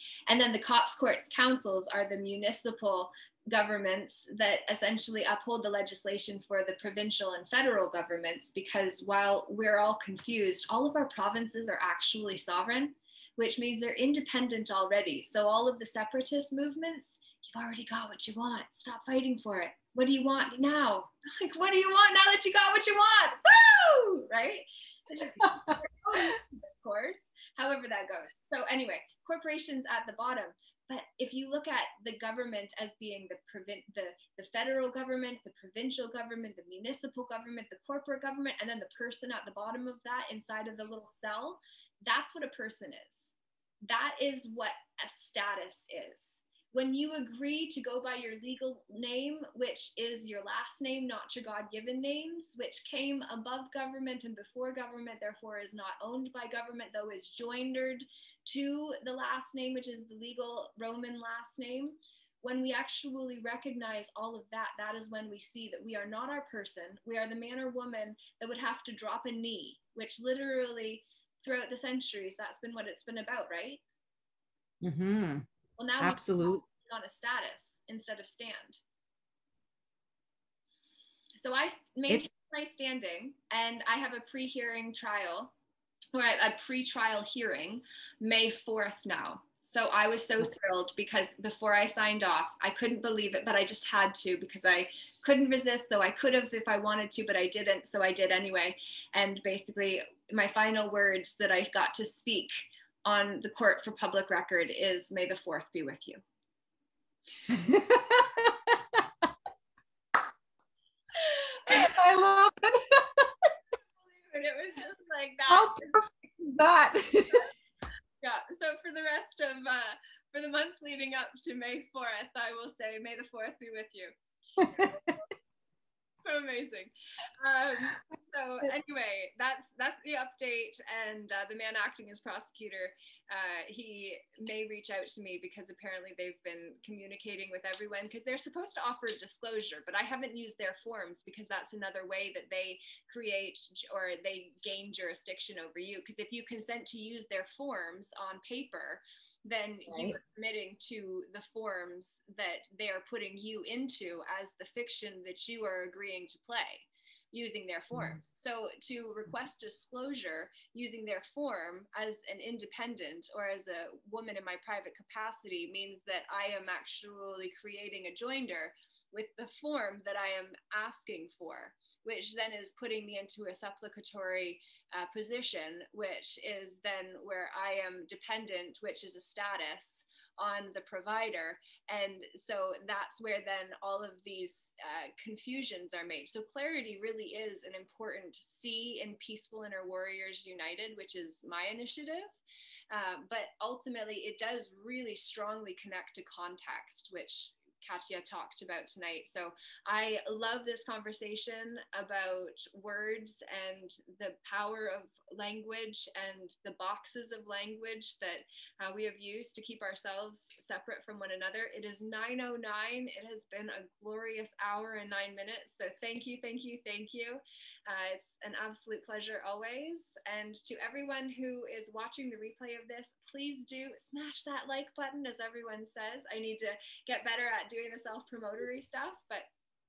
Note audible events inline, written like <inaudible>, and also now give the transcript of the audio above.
And then the COPS courts councils are the municipal governments that essentially uphold the legislation for the provincial and federal governments because while we're all confused, all of our provinces are actually sovereign which means they're independent already. So all of the separatist movements, you've already got what you want. Stop fighting for it. What do you want now? <laughs> Like, what do you want now that you got what you want? Woo! Right? <laughs> of course. However that goes. So anyway, corporations at the bottom. But if you look at the government as being the, prevent, the, the federal government, the provincial government, the municipal government, the corporate government, and then the person at the bottom of that inside of the little cell, that's what a person is that is what a status is when you agree to go by your legal name, which is your last name, not your God given names, which came above government and before government, therefore is not owned by government, though is joined to the last name, which is the legal Roman last name. When we actually recognize all of that, that is when we see that we are not our person. We are the man or woman that would have to drop a knee, which literally throughout the centuries, that's been what it's been about, right? Mm-hmm. Well, now absolutely on a status instead of stand. So I made it's- my standing, and I have a pre-hearing trial, or a pre-trial hearing, May fourth now. So I was so thrilled because before I signed off, I couldn't believe it, but I just had to because I couldn't resist, though I could have if I wanted to, but I didn't. So I did anyway. And basically, my final words that I got to speak on the court for public record is May the 4th be with you. <laughs> I love it. it was just like that. How perfect is that? <laughs> yeah. So for the rest of uh, for the months leading up to May 4th, I will say, May the 4th be with you. <laughs> <laughs> so amazing. Um, so <laughs> anyway, that's that's the update. And uh, the man acting as prosecutor, uh, he may reach out to me because apparently they've been communicating with everyone because they're supposed to offer disclosure, but I haven't used their forms because that's another way that they create or they gain jurisdiction over you. Because if you consent to use their forms on paper, then right. you are committing to the forms that they are putting you into as the fiction that you are agreeing to play using their mm-hmm. forms. So to request disclosure using their form as an independent or as a woman in my private capacity means that I am actually creating a joinder with the form that I am asking for, which then is putting me into a supplicatory uh, position, which is then where I am dependent, which is a status on the provider. And so that's where then all of these uh, confusions are made. So clarity really is an important C in Peaceful Inner Warriors United, which is my initiative. Uh, but ultimately, it does really strongly connect to context, which Katia talked about tonight. So I love this conversation about words and the power of language and the boxes of language that uh, we have used to keep ourselves separate from one another. It is 9.09. It has been a glorious hour and nine minutes. So thank you, thank you, thank you. Uh, it's an absolute pleasure always. And to everyone who is watching the replay of this, please do smash that like button, as everyone says. I need to get better at doing the self promotory stuff, but